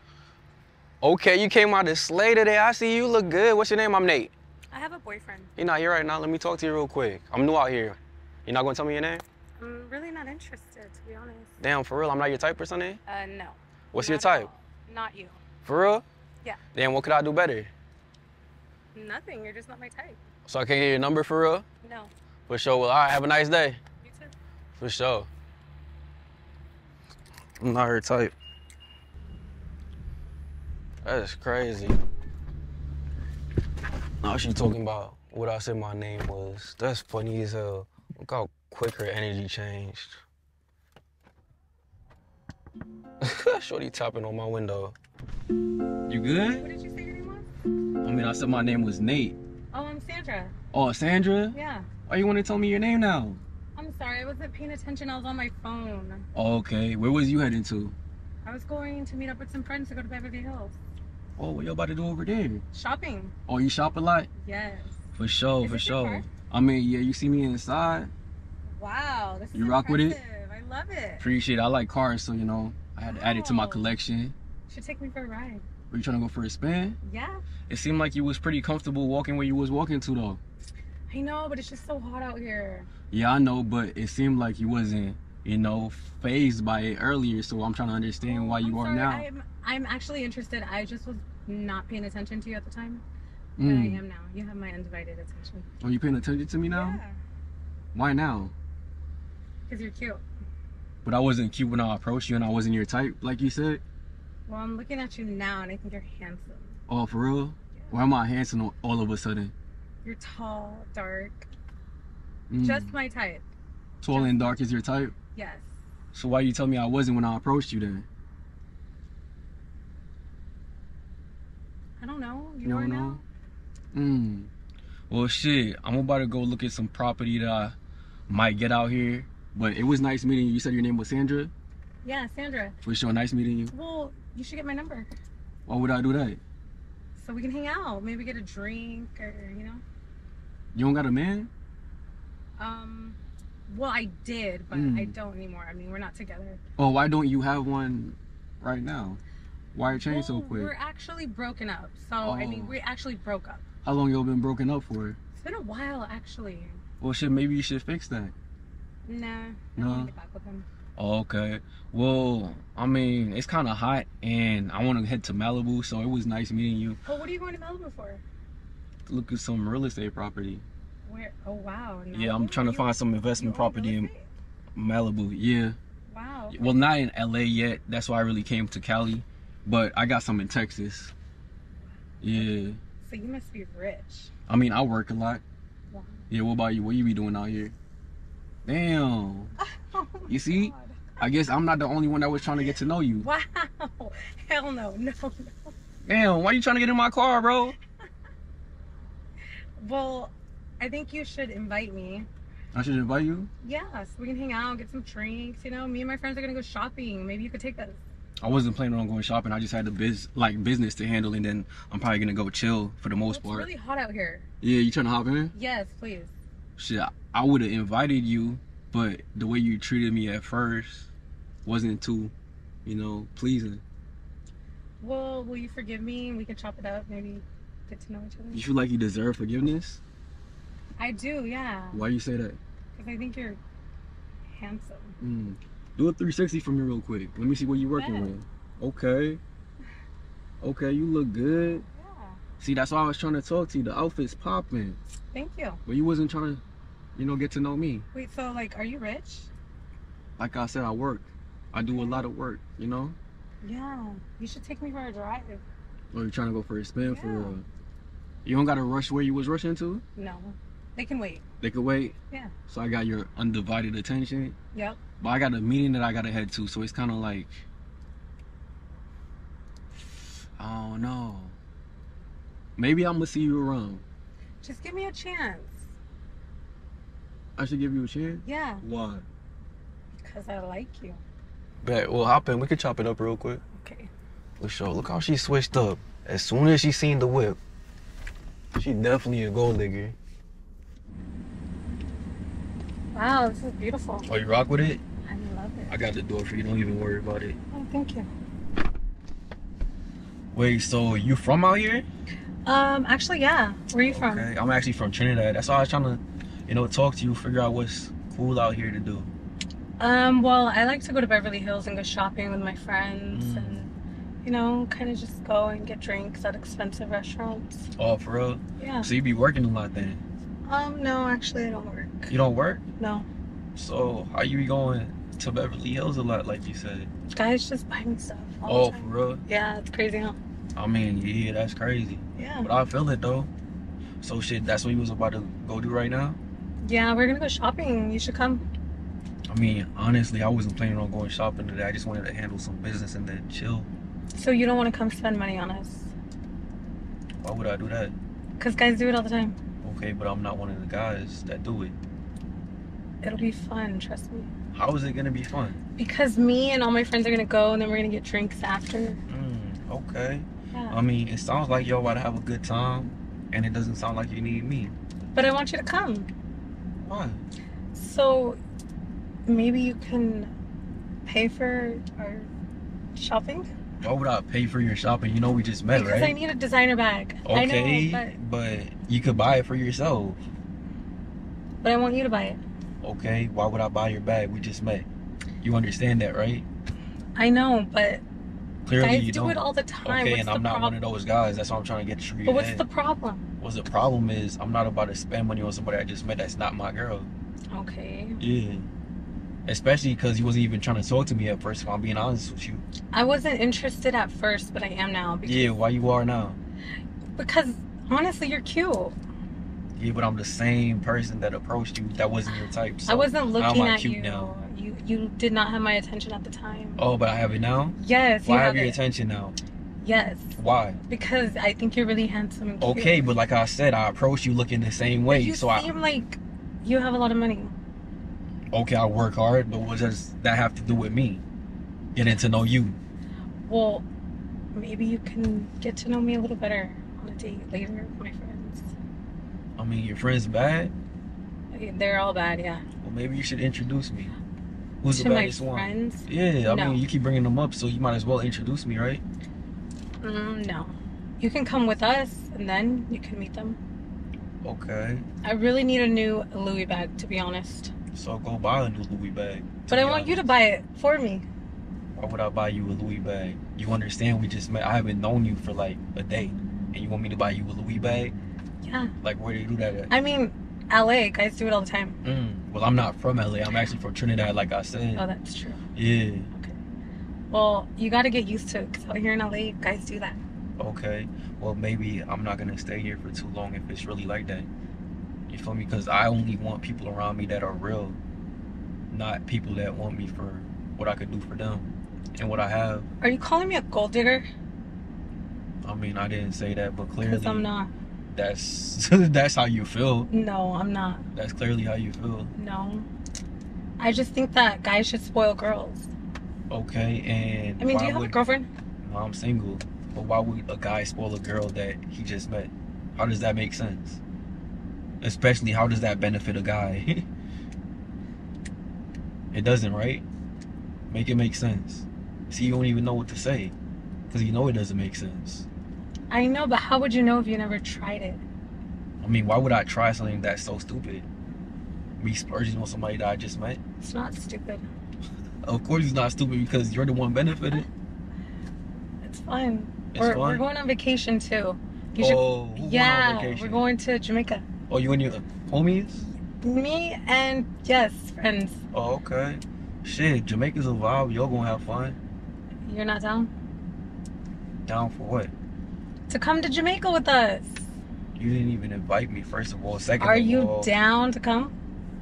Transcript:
Okay, you came out to slay today. I see you look good. What's your name? I'm Nate. I have a boyfriend. You're not here right now. Let me talk to you real quick. I'm new out here. You're not gonna tell me your name? I'm really not interested, to be honest. Damn, for real, I'm not your type or something? Uh, no. What's Not your type? Not you. For real? Yeah. Damn, what could I do better? Nothing. You're just not my type. So I can't get your number for real? No. For sure. Well, all right, have a nice day. You too. For sure. I'm not her type. That's crazy. Now she talking about what I said my name was. That's funny as hell. Look how quick her energy changed. Shorty tapping on my window. You good? What did you say your name was? I mean, I said my name was Nate. Oh, I'm Sandra. Oh, Sandra? Yeah. Why you want to tell me your name now? I'm sorry. I wasn't paying attention. I was on my phone. Okay, where was you heading to? I was going to meet up with some friends to go to Beverly Hills. Oh, what you about to do over there? Shopping. Oh, you shop a lot? Yes. For sure, Is for sure. I mean, yeah, you see me inside. Wow. This is You rock with it? I love it. Appreciate it. I like cars, so you know, I had to add it to my collection. You should take me for a ride. Were you trying to go for a spin? Yeah. It seemed like you was pretty comfortable walking where you was walking to though. I know, but it's just so hot out here. Yeah, I know, but it seemed like you wasn't, you know, phased by it earlier. So I'm trying to understand why you I'm are sorry, now. I'm, I'm actually interested. I just was not paying attention to you at the time. But I Mm. am now. You have my undivided attention. Are you paying attention to me now? Yeah. Why now? Because you're cute. But I wasn't cute when I approached you, and I wasn't your type, like you said. Well, I'm looking at you now and I think you're handsome. Oh, for real? Why am I handsome all of a sudden? You're tall, dark. Mm. Just my type. tall and dark is your type. Yes. So why you tell me I wasn't when I approached you then? I don't know. You, You know don't now? know? Mm. Well, shit, I'm about to go look at some property that I might get out here. But it was nice meeting you. You said your name was Sandra? Yeah, Sandra. For sure, nice meeting you. Well, you should get my number Why would I do that? so we can hang out. Maybe get a drink or, you know? You don't got a man? Um, well, I did, but Mm. I don't anymore. I mean, we're not together. Oh, why don't you have one right now? Why it changed so quick? We're actually broken up. So, I mean, Oh. we actually broke up. How long y'all been broken up for? It's been a while, actually. Well, shit, maybe you should fix that. Nah, No? don't want to get back with him. Oh, okay. Well, I mean, it's kind of hot, and I want to head to Malibu, so it was nice meeting you. Well, what are you going to Malibu for? Look at some real estate property. Where? Oh, wow. Yeah, I'm trying to find some investment property in? Malibu. Yeah. Wow. Well, not in LA yet. That's why I really came to Cali, but I got some in Texas. Yeah. So you must be rich. I mean, I work a lot. Wow. Yeah. What about you? What you be doing out here? Damn. Oh You see? God. I guess I'm not the only one that was trying to get to know you. Wow. Hell no. No, no. Damn. Why you trying to get in my car, bro? Well, I think you should invite me. I should invite you. Yes, we can hang out, get some drinks. You know, me and my friends are gonna go shopping. Maybe you could take us. I wasn't planning on going shopping. I just had the biz like business to handle, and then I'm probably gonna go chill for the most It's part. really hot out here. Yeah, you trying to hop in? Yes, please. Shit, I, I would have invited you, but the way you treated me at first wasn't too, you know, pleasing. Well, will you forgive me we can chop it up? Maybe get to know each other. You feel like you deserve forgiveness? I do, yeah. Why you say that? Because I think you're handsome. Mm. Do a 360 for me real quick. Let me see what you're working with. Okay. Okay, you look good. Yeah. See, that's why I was trying to talk to you. The outfit's popping, Thank you. but you wasn't trying to, you know, get to know me. Wait, so like, are you rich? Like I said, I work. I do a lot of work, you know? Yeah. You should take me for a drive. Or you trying to go for a spin for Yeah. real. You don't gotta rush where you was rushing to. No. They can wait. They can wait. Yeah. So I got your undivided attention. Yep. But I got a meeting that I gotta head to, so it's kinda like I don't know. Maybe I'm gonna see you around. Just give me a chance. I should give you a chance. Yeah. Why? Because I like you. Bet. Well, hop in. We could chop it up real quick. Okay. For sure. Look how she switched up. As soon as she seen the whip, she definitely a gold digger. Wow, this is beautiful. Oh, you rock with it? I love it. I got the door for you. Don't even worry about it. Oh, thank you. Wait, so you from out here? Um, actually, yeah. Where are you from? I'm actually from Trinidad. That's why I was trying to, you know, talk to you, figure out what's cool out here to do. Um, well, I like to go to Beverly Hills and go shopping with my friends Mm. and, you know, kind of just go and get drinks at expensive restaurants. Oh, for real? Yeah. So you be working a lot then? Um, no, actually, I don't work. You don't work? No. So how you be going to Beverly Hills a lot, like you said? Guys just buy me stuff. Oh, for real? Yeah, it's crazy, huh? I mean, yeah, that's crazy. Yeah. But I feel it though. So shit, that's what you was about to go do right now? Yeah, we're gonna go shopping. You should come. I mean, honestly, I wasn't planning on going shopping today. I just wanted to handle some business and then chill. So you don't want to come spend money on us? Why would I do that? Because guys do it all the time. Okay, but I'm not one of the guys that do it. It'll be fun, trust me. How is it gonna be fun? Because me and all my friends are gonna go and then we're gonna get drinks after. Mm, okay. Yeah. I mean, it sounds like y'all about to have a good time, and it doesn't sound like you need me. But I want you to come. Why? So maybe you can pay for our shopping? Why would I pay for your shopping? You know we just met, right? Because I need a designer bag. I Okay, know, but you could buy it for yourself. but, but I want you to buy it. Okay, why would I buy your bag? We just met. You understand that, right? I know, but Clearly guys you do don't. it all the time. okay, what's and I'm not one of those guys. That's why I'm trying to get through But what's head. the problem? What's the problem is I'm not about to spend money on somebody I just met that's not my girl. Okay. Yeah. Especially because you wasn't even trying to talk to me at first. If I'm being honest with you. I wasn't interested at first, but I am now. Because, Yeah, why you are now? Because honestly, you're cute. Yeah, but I'm the same person that approached you. That wasn't your type. So I wasn't looking at you. now. You you did not have my attention at the time. Oh, but I have it now. Yes, you Why have have your it. attention now? Yes, Why? because I think you're really handsome and cute. Okay, but like I said, I approached you looking the same way. you so I seem like you have a lot of money. Okay, I work hard, but what does that have to do with me? Getting to know you. Well, maybe you can get to know me a little better on a date later with my friends. I mean, your friend's bad. They're all bad, yeah. Well, maybe you should introduce me. Who's to the baddest one? friends, Yeah, I No. mean, you keep bringing them up, so you might as well introduce me, right? mm, no. You can come with us, and then you can meet them. Okay. I really need a new Louis bag, to be honest. So go buy a new Louis bag. But I want you to buy it for me. Why would I buy you a Louis bag? You understand? We just met. I haven't known you for like a day, and you want me to buy you a Louis bag? Yeah. Like, where do you do that at? I mean, LA, guys do it all the time. Mm. Well, I'm not from LA. I'm actually from Trinidad, like I said. Oh, that's true. Yeah. Okay. Well, you got to get used to it because out here in LA, guys do that. Okay. Well, maybe I'm not gonna stay here for too long if it's really like that. You feel me? Because I only want people around me that are real, not people that want me for what I could do for them and what I have. Are you calling me a gold digger? I mean, I didn't say that, but clearly Because I'm not. that's that's how you feel. No, I'm not. That's clearly how you feel. No. I just think that guys should spoil girls. Okay, and I mean, do you have a girlfriend? No, I'm single. But why would a guy spoil a girl that he just met? How does that make sense? Especially, how does that benefit a guy? it doesn't, right? Make it make sense. See, you don't even know what to say. Because you know it doesn't make sense. I know, but how would you know if you never tried it? I mean, why would I try something that's so stupid? Me splurging on somebody that I just met? It's not stupid. Of course, it's not stupid because you're the one benefited. It's fun. It's we're, fun. we're going on vacation too. You should. oh, who went on yeah, we're going to Jamaica. Oh, you and your homies? Me and yes, friends. Oh, okay. Shit, Jamaica's a vibe. Y'all gonna have fun. You're not down Down for what? to come to Jamaica with us. You didn't even invite me, first of all. Second Are of you all, down to come?